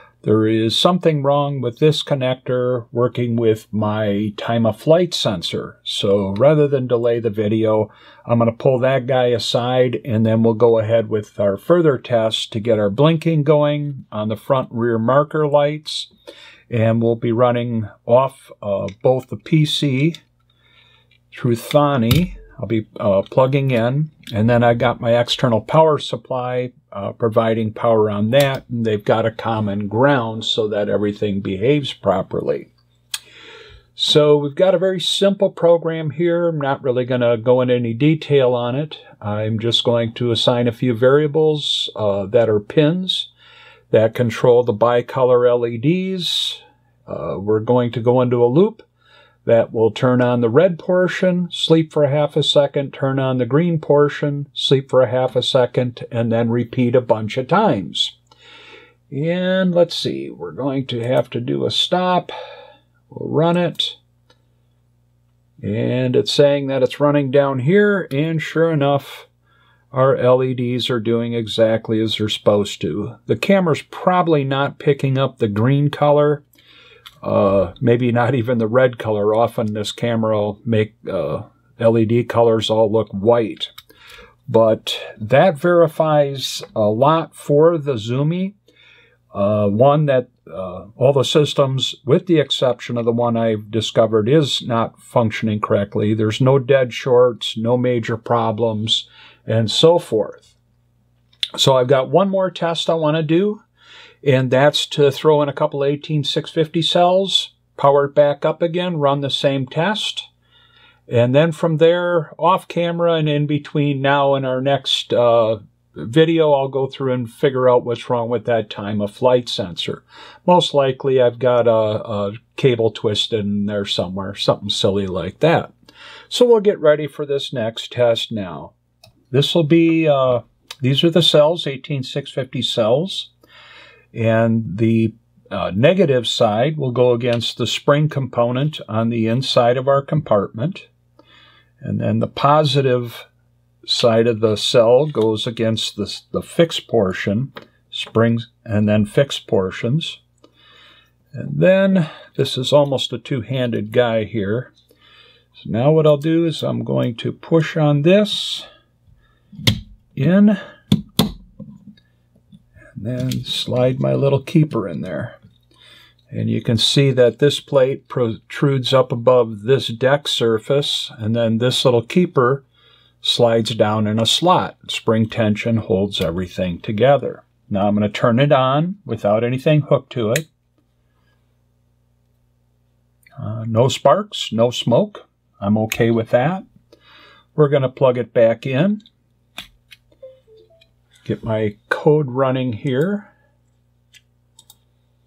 There is something wrong with this connector working with my time of flight sensor. So rather than delay the video, I'm going to pull that guy aside and then we'll go ahead with our further tests to get our blinking going on the front rear marker lights. And we'll be running off both the PC through Thonny. I'll be uh, plugging in and then I got my external power supply uh, providing power on that, and they've got a common ground so that everything behaves properly. So we've got a very simple program here. I'm not really going to go into any detail on it. I'm just going to assign a few variables uh, that are pins that control the bicolor LEDs. Uh, we're going to go into a loop that will turn on the red portion, sleep for a half a second, turn on the green portion, sleep for a half a second, and then repeat a bunch of times. And let's see, we're going to have to do a stop. We'll run it. And it's saying that it's running down here, and sure enough, our LEDs are doing exactly as they're supposed to. The camera's probably not picking up the green color, uh, maybe not even the red color. Often this camera will make uh, LED colors all look white. But that verifies a lot for the Zoomie. Uh, one that uh, all the systems, with the exception of the one I've discovered, is not functioning correctly. There's no dead shorts, no major problems, and so forth. So I've got one more test I want to do and that's to throw in a couple 18650 cells, power it back up again, run the same test. And then from there, off camera and in between now and our next uh, video, I'll go through and figure out what's wrong with that time of flight sensor. Most likely I've got a, a cable twisted in there somewhere, something silly like that. So we'll get ready for this next test now. This will be, uh, these are the cells, 18650 cells. And the uh, negative side will go against the spring component on the inside of our compartment. And then the positive side of the cell goes against the, the fixed portion, springs, and then fixed portions. And then this is almost a two-handed guy here. So now what I'll do is I'm going to push on this in then slide my little keeper in there. And you can see that this plate protrudes up above this deck surface, and then this little keeper slides down in a slot. Spring tension holds everything together. Now I'm going to turn it on without anything hooked to it. Uh, no sparks, no smoke. I'm okay with that. We're going to plug it back in. Get my code running here.